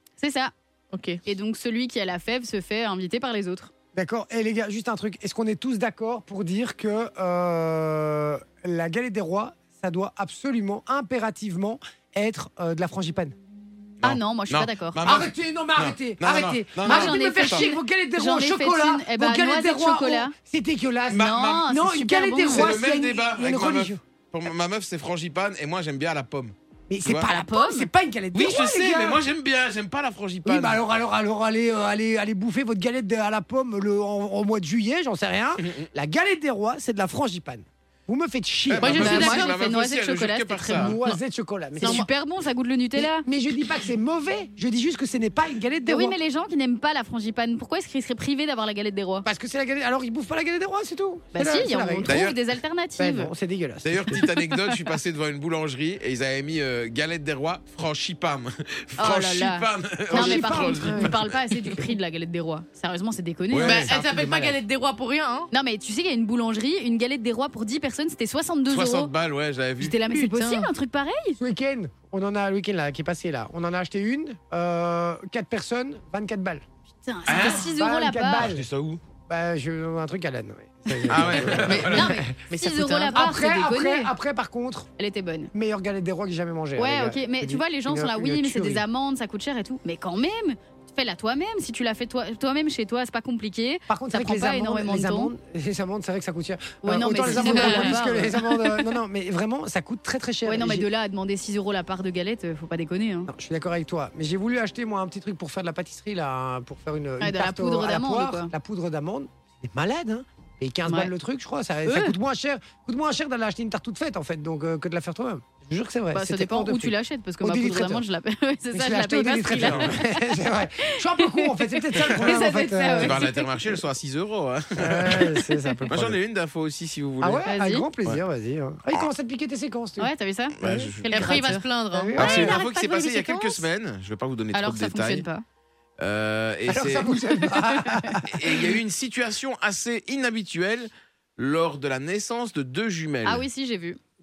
C'est ça. Ok. Et donc, celui qui a la fève se fait inviter par les autres. D'accord. Et les gars, juste un truc. Est-ce qu'on est tous d'accord pour dire que euh, la galette des rois, ça doit absolument, impérativement, être euh, de la frangipane Ah non, moi, je suis Non. pas d'accord. Maman, Arrêtez, non mais Non, arrêtez, non, non, arrêtez. non, non, arrêtez non, de non, me faire non. chier, vos galettes des rois J'en au ai fait chocolat, une, eh ben, vos galettes noisette des rois, chocolat. oh, c'est dégueulasse. Ma- non, ma- non, c'est une super galette bon. des C'est rois, le c'est même une, débat il y a une avec ma meuf. religion. Pour ma- ma meuf, c'est frangipane et moi, j'aime bien la pomme. Mais Tu c'est vois pas la pomme, c'est pas une galette des Oui, rois, je les sais, gars. mais moi, j'aime bien. J'aime pas la frangipane. Oui, bah alors, alors, alors, allez, euh, allez, allez bouffer votre galette de- à la pomme le, en, en mois de juillet, j'en sais rien. Mm, La galette des rois, c'est de la frangipane. Vous me faites chier. Eh, Moi, ma je meuf suis aussi, d'accord, ma il meuf fait aussi, noisette elle joue chocolat, que c'est par très ça. bon. Noisette chocolat. Mais C'est super bon, ça goûte le Nutella. Mais, mais je dis pas que c'est mauvais, je dis juste que ce n'est pas une galette des Mais oui, rois. mais les gens qui n'aiment pas la frangipane, pourquoi est-ce qu'ils seraient privés d'avoir la galette des rois Parce que c'est la galette. Alors ils bouffent pas la galette des rois, c'est tout. Bah C'est la- si, c'est la on règle. trouve D'ailleurs- des alternatives. Ben non, c'est dégueulasse. D'ailleurs, petite anecdote, je suis passé devant une boulangerie et ils avaient mis euh, galette des Oh rois franchipam. là là. Franchipam. non, mais par Frangipane. contre, euh, on parle pas assez du prix de la galette des rois. Sérieusement, c'est déconné. Ouais. hein. Bah, c'est un truc elle de s'appelle pas malade. galette des rois pour rien, hein Non, mais tu sais qu'il y a une boulangerie, une galette des rois pour 10 personnes, c'était 62 euros. 60 balles, ouais, j'avais vu. J'étais là, mais c'est Putain. possible un truc pareil Ce week-end, on en a le week-end là qui est passé là. On en a acheté une, euh, 4 personnes, 24 balles. Putain, c'était Ah, Hein 6 euros la 24 part. balles. ça où Bah, je, un truc à l'âne. ouais. Ça, Ah ouais. Mais, non, mais, ça 6 coûte euros un la part, Après, c'est après, ah. déconné. après, par contre, Elle était bonne. meilleure galette des rois que j'ai jamais mangée. Ouais, les gars. ok, mais C'est tu vois, les gens une- sont là, une oui, mais c'est tuerie. des amendes, ça coûte cher et tout. Mais quand même, fais-la toi-même. Si tu l'as fait toi- toi-même chez toi, c'est pas compliqué. Par contre, Ça c'est vrai que les prend pas amandes, énormément de les temps. amandes, les amandes, c'est vrai que ça coûte cher. Ouais, Euh, non, autant mais les c'est- amandes c'est de la police que barre, les ouais. amandes. euh, non, non, mais vraiment, ça coûte très très cher. Ouais, non, mais J'ai- de là à demander 6 euros la part de galette, euh, faut pas déconner. Hein. Non, je suis d'accord avec toi, mais j'ai voulu acheter moi un petit truc pour faire de la pâtisserie là, hein, pour faire une, une de la tarte au- poudre à la d'amande, poire, quoi. la poudre d'amande. C'est malade, hein. Et 15 Ouais. balles le truc, je crois, ça, ça Ouais. coûte moins cher, coûte moins cher d'aller acheter une tarte toute faite en fait, donc euh, que de la faire toi-même. Je Je jure que c'est vrai. Bah, ça c'était dépend hors de où prix. tu l'achètes, parce que Au ma poudre délitraiteur. d'amande, je la paye. Oui, c'est Mais je ça, je l'ai la acheté au paye pas ce prix-là. délitraiteur. C'est vrai. Je suis un peu con en fait. C'est peut-être ça le problème en Ça doit fait. être ça, euh, Tu ouais. vas à l'intermarché, elles sont à 6 euros. hein. ouais, c'est ça, un peu le Moi, j'en problème. ai une d'info aussi, si vous voulez. Ah ouais, avec Vas-y. grand plaisir, vas-y. hein. Ah, il commence à te piquer tes séquences, tu. Ouais, t'as vu ça Bah, je- Et après, il va se plaindre. hein. T'as vu Ah, Alors, Ah, c'est Ouais, une il info arrête qui pas s'est de voler passée il y a les quelques séquences. semaines. Je vais pas vous donner Alors trop de ça détails. fonctionne pas. Euh, et Alors c'est- ça fonctionne pas. et il y a eu une situation assez inhabituelle lors de la naissance de deux jumelles. Ah oui, si, j'ai vu.